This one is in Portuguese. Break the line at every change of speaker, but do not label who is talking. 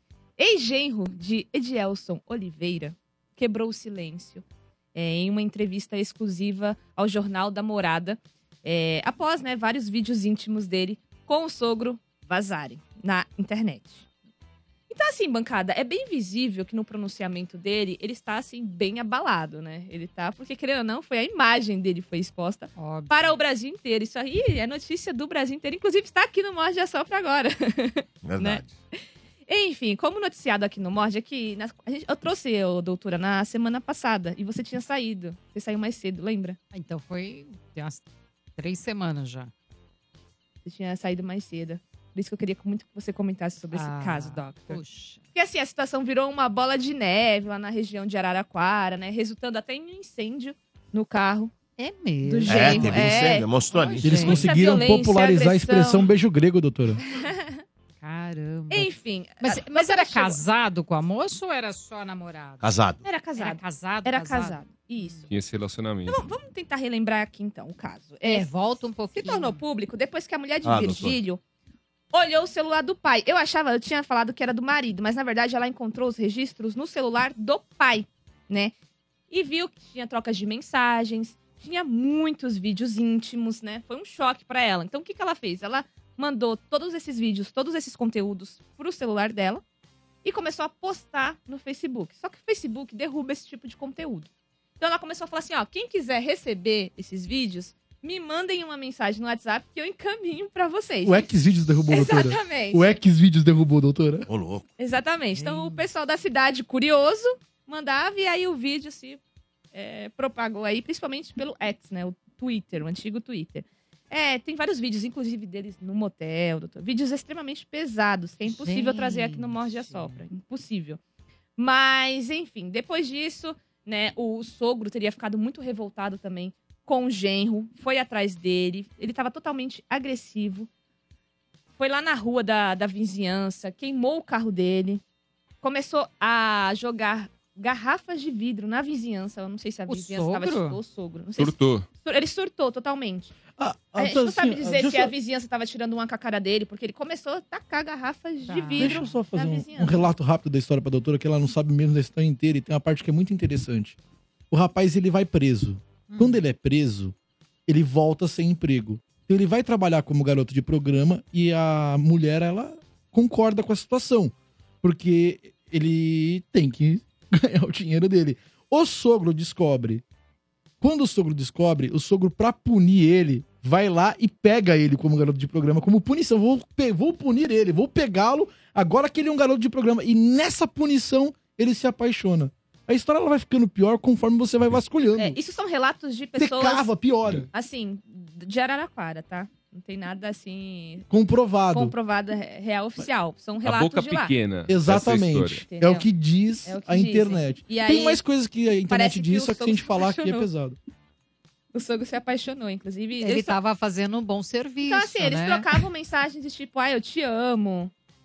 Ex-genro de Edielson Oliveira quebrou o silêncio é, em uma entrevista exclusiva ao Jornal da Morada, é, após né, vários vídeos íntimos dele com o sogro vazarem na internet. Então, assim, bancada, é bem visível que no pronunciamento dele ele está, assim, bem abalado, né? Ele tá, porque querendo ou não, foi a imagem dele que foi exposta
Óbvio.
para o Brasil inteiro. Isso aí é notícia do Brasil inteiro. Inclusive, está aqui no Morde Ação para agora.
Verdade.
Enfim, como noticiado aqui no Morde, é que nas- a gente- eu trouxe o doutora na semana passada e você tinha saído. Você saiu mais cedo, lembra?
Ah, Então foi tem umas três semanas já.
Você tinha saído mais cedo. Por isso que eu queria muito que você comentasse sobre
Ah,
esse caso, Doctor.
Puxa.
Porque assim, a situação virou uma bola de neve lá na região de Araraquara, né? Resultando até em um incêndio no carro.
É mesmo.
Do
É,
genro,
teve
é.
incêndio. Mostrou ali.
Eles
Gente.
conseguiram
violência,
popularizar a
agressão.
expressão beijo grego, doutora.
Caramba.
Enfim.
Mas,
a-
mas
você
era
chegou-
casado com a moça ou era só namorado?
Casado.
Era
Era
casado.
casado?
Era casado. Isso.
Tinha esse relacionamento.
Então, Vamos tentar relembrar aqui então o caso.
É,
É,
volta um pouquinho.
se tornou público depois que a mulher de
Ah,
Virgílio olhou o celular do pai. Eu achava, eu tinha falado que era do marido, mas na verdade ela encontrou os registros no celular do pai, né? e viu que tinha trocas de mensagens, tinha muitos vídeos íntimos, né? Foi um choque pra ela. Então o que, que ela fez? Ela mandou todos esses vídeos, todos esses conteúdos pro celular dela e começou a postar no Facebook. Só que o Facebook derruba esse tipo de conteúdo. Então ela começou a falar assim: ó, quem quiser receber esses vídeos, me mandem uma mensagem no WhatsApp que eu encaminho pra vocês.
O Xvideos derrubou, doutora.
Exatamente.
O Hum. Xvideos derrubou, doutora.
Ô, louco.
Exatamente. Então o pessoal da cidade, curioso, mandava e aí o vídeo se é, propagou aí, principalmente pelo X, né? O Twitter, o antigo Twitter. É, tem vários vídeos, inclusive deles no motel, doutor. Vídeos extremamente pesados, que é impossível trazer aqui no Morde a Sopra. Impossível. Mas, enfim, depois disso, né, o sogro teria ficado muito revoltado também com o genro, foi atrás dele, ele estava totalmente agressivo. Foi lá na rua da, da vizinhança, queimou o carro dele, começou a jogar garrafas de vidro na vizinhança. Eu não sei se a
O
vizinhança estava
sogro?
ou o sogro. Não sei se-
Surtou.
Sur- Ele surtou totalmente.
ah,
a gente não
assim,
sabe dizer
deixa
se
eu-
a vizinhança tava tirando uma com a cara dele, porque ele começou a tacar garrafas
Tá.
de
Deixa
vidro.
eu só fazer
na
um,
vizinhança.
um relato rápido da história pra doutora, que ela não sabe mesmo da história inteira e tem uma parte que é muito interessante. O rapaz, ele vai preso.
Hum.
Quando ele é preso, ele volta sem emprego. Então ele vai trabalhar como garoto de programa e a mulher, ela concorda com a situação. Porque ele tem que ganhar o dinheiro dele. O sogro descobre. Quando o sogro descobre, o sogro, pra punir ele, vai lá e pega ele como garoto de programa, como punição. Vou, pe- vou punir ele, vou pegá-lo agora que ele é um garoto de programa. E nessa punição, ele se apaixona. A história ela vai ficando pior conforme você vai vasculhando.
É, isso são relatos de pessoas,
Pecava, piora.
assim, de Araraquara, tá? Não tem nada, assim,
Comprovado.
comprovado, é, real, oficial. São
A
relatos
boca
de lá.
pequena. essa história.
Exatamente. É o
Entendeu?
que diz
É o que
a
dizem.
internet.
E aí,
Tem mais coisas que a internet
parece que
diz,
o
só que se a gente
sogro
falar aqui é
apaixonou.
pesado.
o sogro se apaixonou, inclusive.
Ele
eles só-
tava fazendo um bom serviço.
Então, assim, eles
né?
trocavam mensagens de tipo, ah, eu te amo.